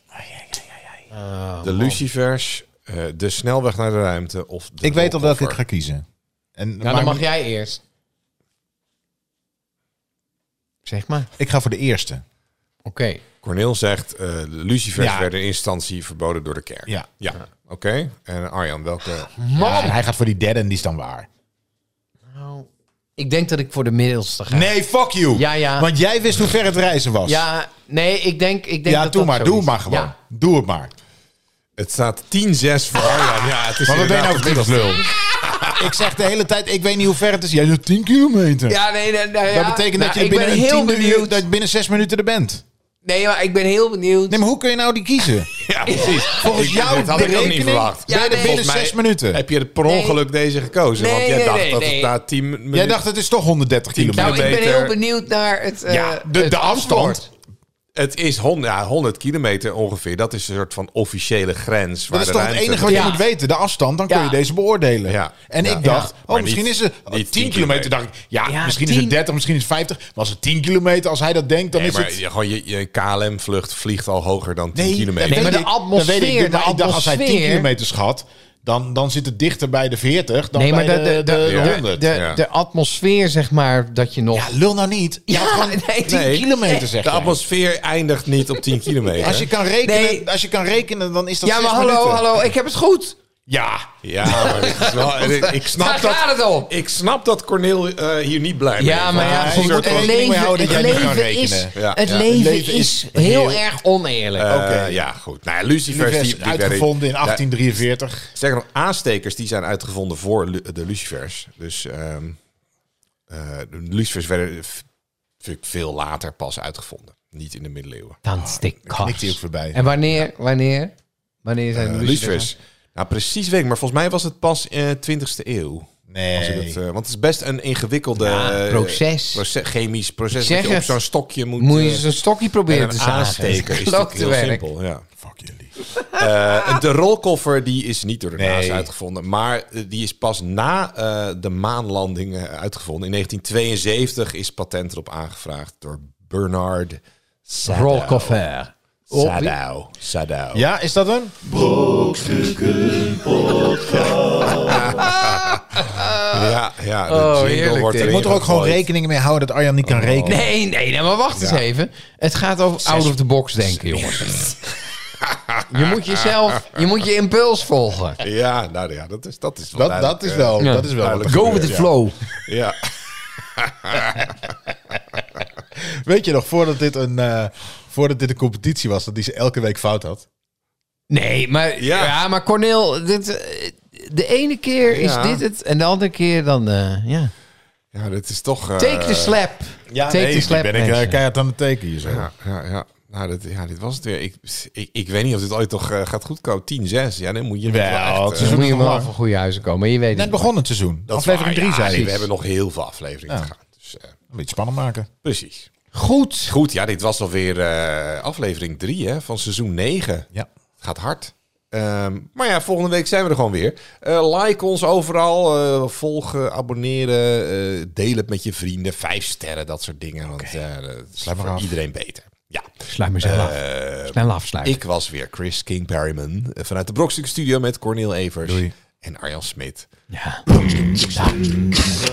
de lucifers, eh, de snelweg naar de ruimte of de ik weet al welke ik rolkoffer. ga kiezen. En, Nou, maar dan mag jij eerst. Zeg maar. Ik ga voor de eerste. Oké. Corneel zegt, eh, de lucifers Ja. werden in instantie verboden door de kerk. Ja. Ja, oké. En Arjan, welke... Ja, en hij gaat voor die derde en die is dan waar. Nou, ik denk dat ik voor de middelste ga. Nee, fuck you. Ja, ja. Want jij wist hoe ver het reizen was. Ja, nee, ik denk. Ik denk Ja, dat doe dat maar. zoiets Doe maar is. gewoon. Ja. Doe het maar. Het staat 10-6 voor Arjan. Ja, het is Maar wat ben je nou inderdaad voor de lul? Ik zeg de hele tijd, ik weet niet hoe ver het is. Jij zegt 10 kilometer. Ja, nee, nee, nee, Dat ja. betekent Nou, dat je ik binnen ben heel 10 uur, benieuwd. dat je binnen 6 minuten er bent. Nee, maar ik ben heel benieuwd. Nee, maar hoe kun je nou die kiezen? Ja, precies. Volgens Ik- jou dit had ik ook niet berekening verwacht. ben je er Volgens binnen mij zes minuten. Heb je per ongeluk deze gekozen? Nee, want jij nee, dacht nee, dat het nee. na 10 minuten... Jij dacht het is toch 110 kilometer. kilometer. nou, ik ben kilometer. heel benieuwd naar het. eh, Ja, de, het de antwoord. afstand. Het is 100, ja, 100 kilometer ongeveer. Dat is een soort van officiële grens. Waar Dat is de toch het ruimte- enige wat je Ja. moet weten, de afstand. Dan kun Ja. je deze beoordelen. Ja. En Ja. ik dacht, Ja. oh, Maar misschien niet- is het oh, niet 10, 10 kilometer. kilometer. dacht ik, ja, Ja, misschien is 10. het 30, misschien is het 50. Was het 10 kilometer? Als hij dat denkt, dan Nee, is maar het... je- gewoon je, je KLM-vlucht vliegt al hoger dan 10 Nee, dat kilometer. Nee, maar de weet ik. Dat atmosfeer, weet ik, de maar ik dacht, als hij 10 atmosfeer- kilometers gaat, dan, dan zit het dichter bij de 40 dan Nee, maar bij de, de, de, de, ja. de- 100. de- ja. de atmosfeer, zeg maar, dat je nog... Ja, lul nou niet. Je Ja, had gewoon nee, 10 nee. kilometer, zeg de jij. atmosfeer eindigt niet op 10 kilometer. Als je, kan rekenen, Nee. als je kan rekenen, dan is dat Ja, maar zes hallo, minuten. hallo, ik heb het goed. Ja, Ja, maar dit is wel- ik, ik snap Daar dat, gaat het om. ik snap dat Corneel eh, hier niet blij mee Ja, is. maar ja, nee, goed, je moet er het rekening mee leven, houden het dat jij niet kan leven is, rekenen. Ja, het ja. leven Leven is is heel heel- erg oneerlijk. Eh, oké. Ja, goed. Nou ja, Lucifers... die- Univers die uitgevonden in werden- Ja, 1843. Sterker nog, aanstekers die zijn uitgevonden voor lu- de lucifers. Dus ehm, eh, de lucifers werden v- v- veel later pas uitgevonden. Niet in de middeleeuwen. Dan stikt Nikt die ook voorbij. En wanneer, wanneer, wanneer zijn Eh, de lucifers? lucifers. Nou, precies weet ik, maar volgens mij was het pas eh 20e eeuw. Als ik Nee. het, eh, want het is best een ingewikkelde Ja, eh, proces. proces- chemisch proces. zeg dat je op het. zo'n stokje moet. Moet je eh, eens een stokje proberen en te een zagen. aansteker is Klopt natuurlijk te heel werk. simpel. Ja. Fuck jullie. Eh, en de rolkoffer die is niet door de Nee. NASA uitgevonden, maar eh, die is pas na eh, de maanlanding eh, uitgevonden. In 1972 is patent erop aangevraagd door Oh, Bernard Sadow. Rolkoffer. Oh, Sadow. Sadow. Ja, is dat hem? ja, ja, de Oh, jingle heerlijk wordt dit. erin Je Oh. moet er ook gewoon gegooid. rekening mee houden dat Arjan niet kan rekenen. Nee, nee, nee, maar wacht eens even. Het gaat over out of the box denken, jongens. je moet jezelf, je moet je impuls volgen. Ja, nou ja, dat is, dat is wel Dat, duidelijk, dat is eh, wel, Ja. dat is wel wat er Go gebeurt, with the ja. flow. Ja. Weet je nog, voordat dit een, eh, voordat dit een competitie was, dat die ze elke week fout had. Nee, maar, Ja. ja. maar Cornel, dit, eh, de ene keer is Ja. dit het en de andere keer dan... eh, ja. ja, dat is toch... eh, Take the slap. Take the slap, ben ik eh, mensen. keihard aan het tekenen hier zo. Ja, ja, ja. Nou, dat, ja, dit was het weer. Ik, ik, ik weet niet of dit ooit toch eh, gaat goedkomen. 10-6. Ja, dan moet je Wel, wel echt, het eh, is Dan moet je nog wel maar. van goede huizen komen. Je weet Net het. begon het seizoen. Dat is Aflevering waar, 3 Oh, ja, zijn. nee, we hebben nog heel veel afleveringen Ja. te gaan. Dus, eh, Een beetje spannend maken. precies. Goed. Goed, ja, dit was alweer eh, aflevering 3 van seizoen 9. Ja. Het gaat hard. Ehm, maar ja, volgende week zijn we er gewoon weer. Eh, like ons overal. eh, volgen, abonneren. eh, deel het met je vrienden. Vijf sterren, dat soort dingen. Want eh, dat is Sluit maar voor af. iedereen beter. Ja. Sluit maar zo af. Eh, Snel afsluiten. ik was weer Chris King Perryman. eh, vanuit de Brokstuk Studio met Cornel Evers. Doei. En Arjan Smit. Ja.